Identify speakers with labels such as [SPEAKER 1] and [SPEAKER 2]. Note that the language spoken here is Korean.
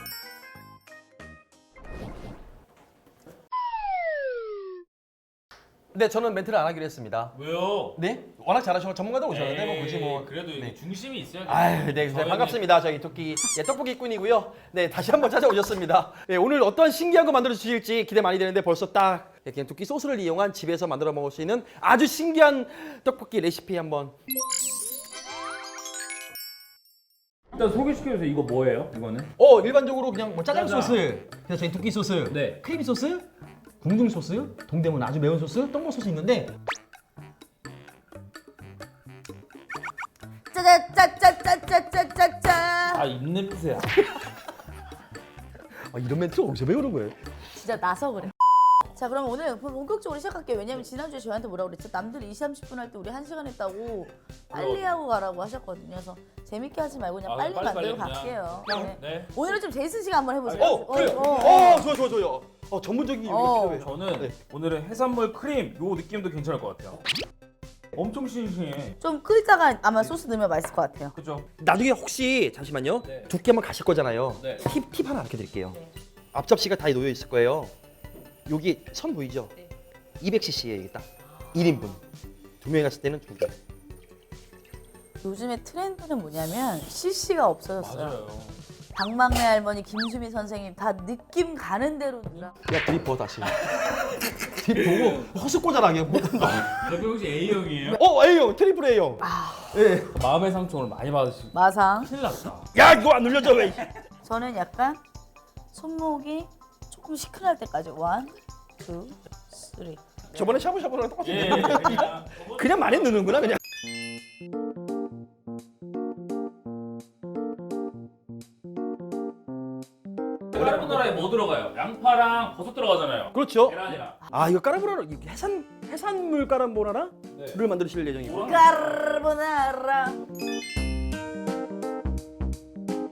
[SPEAKER 1] 네, 저는 멘트를 안 하기로 했습니다.
[SPEAKER 2] 왜요?
[SPEAKER 1] 네? 워낙 잘하셔서 전문가도 오셨는데 뭐
[SPEAKER 2] 에이,
[SPEAKER 1] 굳이 뭐
[SPEAKER 2] 그래도 이게
[SPEAKER 1] 네.
[SPEAKER 2] 중심이 있어야
[SPEAKER 1] 아유, 네, 네, 반갑습니다. 저희 토끼 예, 떡볶이 꾼이고요. 네, 다시 한번 찾아오셨습니다. 네, 오늘 어떤 신기한 거 만들어 주실지 기대 많이 되는데 벌써 딱 예, 그냥 토끼 소스를 이용한 집에서 만들어 먹을 수 있는 아주 신기한 떡볶이 레시피 한번.
[SPEAKER 2] 일단 소개시켜주세요. 이거 뭐예요? 이거는?
[SPEAKER 1] 어, 일반적으로 그냥 뭐 짜장
[SPEAKER 2] 짜장.
[SPEAKER 1] 소스, 그래서 저희 토끼 소스,
[SPEAKER 2] 네.
[SPEAKER 1] 크리미 소스, 궁중 소스, 동대문 아주 매운 소스, 떡볶 소스 있는데
[SPEAKER 3] 짜자짜짜짜짜짜짜.
[SPEAKER 2] 아 입냄새야.
[SPEAKER 1] 아, 이런 멘트 어디서 배우는 거예요?
[SPEAKER 3] 진짜 나서 그래. 자, 그럼 오늘 본격적으로 시작할게요. 왜냐면 지난주에 저희한테 뭐라고 그랬죠? 남들 20, 30분 할 때 우리 1시간 했다고 빨리 하고 가라고 하셨거든요. 그래서 재밌게 하지 말고 그냥
[SPEAKER 2] 아,
[SPEAKER 3] 빨리,
[SPEAKER 2] 빨리,
[SPEAKER 3] 만들고
[SPEAKER 2] 빨리
[SPEAKER 3] 갈게요. 네.
[SPEAKER 2] 네.
[SPEAKER 3] 오늘은 좀 제이슨 씨가 한번 해보세요.
[SPEAKER 1] 어, 그래.
[SPEAKER 3] 어,
[SPEAKER 1] 어,
[SPEAKER 3] 어, 어.
[SPEAKER 1] 좋아, 좋아, 좋아요. 어, 전문적인 이게
[SPEAKER 3] 어.
[SPEAKER 1] 필요해요.
[SPEAKER 2] 저는
[SPEAKER 1] 네.
[SPEAKER 2] 오늘은 해산물 크림 요 느낌도 괜찮을 것 같아요. 엄청 싱싱해.
[SPEAKER 3] 좀 끓다가 아마 소스 넣으면 맛있을 것 같아요.
[SPEAKER 2] 그죠?
[SPEAKER 1] 나중에 혹시 잠시만요.
[SPEAKER 2] 네.
[SPEAKER 1] 두께만 가실 거잖아요.
[SPEAKER 2] 네.
[SPEAKER 1] 팁, 팁 하나 알려드릴게요.
[SPEAKER 3] 네.
[SPEAKER 1] 앞접시가 다 놓여 있을 거예요. 여기 선 보이죠?
[SPEAKER 3] 네.
[SPEAKER 1] 200cc예요, 이게 딱. 1인분. 두 명이 갔을 때는 두 개.
[SPEAKER 3] 요즘에 트렌드는 뭐냐면 CC가 없어졌어요. 박막래 할머니, 김수미 선생님 다 느낌 가는 대로 누라.
[SPEAKER 1] 야, 버 다시. 보고 허스꼬자하게 못한다.
[SPEAKER 2] 대표 혹시 A형이에요?
[SPEAKER 1] 어, A형, 트리플 A형.
[SPEAKER 3] 아.
[SPEAKER 1] 예.
[SPEAKER 2] 마음의 상처를 많이 받으시고
[SPEAKER 3] 마상.
[SPEAKER 2] 큰일 났다.
[SPEAKER 1] 야, 이거 안 눌려져, 왜.
[SPEAKER 3] 저는 약간 손목이 조금 시큰할 때까지 원, 투, 쓰리.
[SPEAKER 1] 저번에 샤브샤브랑 똑같은데.
[SPEAKER 2] 예. 그냥
[SPEAKER 1] 그냥 많이 넣는구나, 그냥.
[SPEAKER 2] 까르보나라에 뭐 들어가요? 양파랑 버섯 들어가잖아요.
[SPEAKER 1] 그렇죠.
[SPEAKER 2] 계란이랑.
[SPEAKER 1] 아, 이거 까르보나라, 해산, 해산물 까르보나라를
[SPEAKER 2] 네.
[SPEAKER 1] 만드실 예정이고.
[SPEAKER 3] 까르보나라.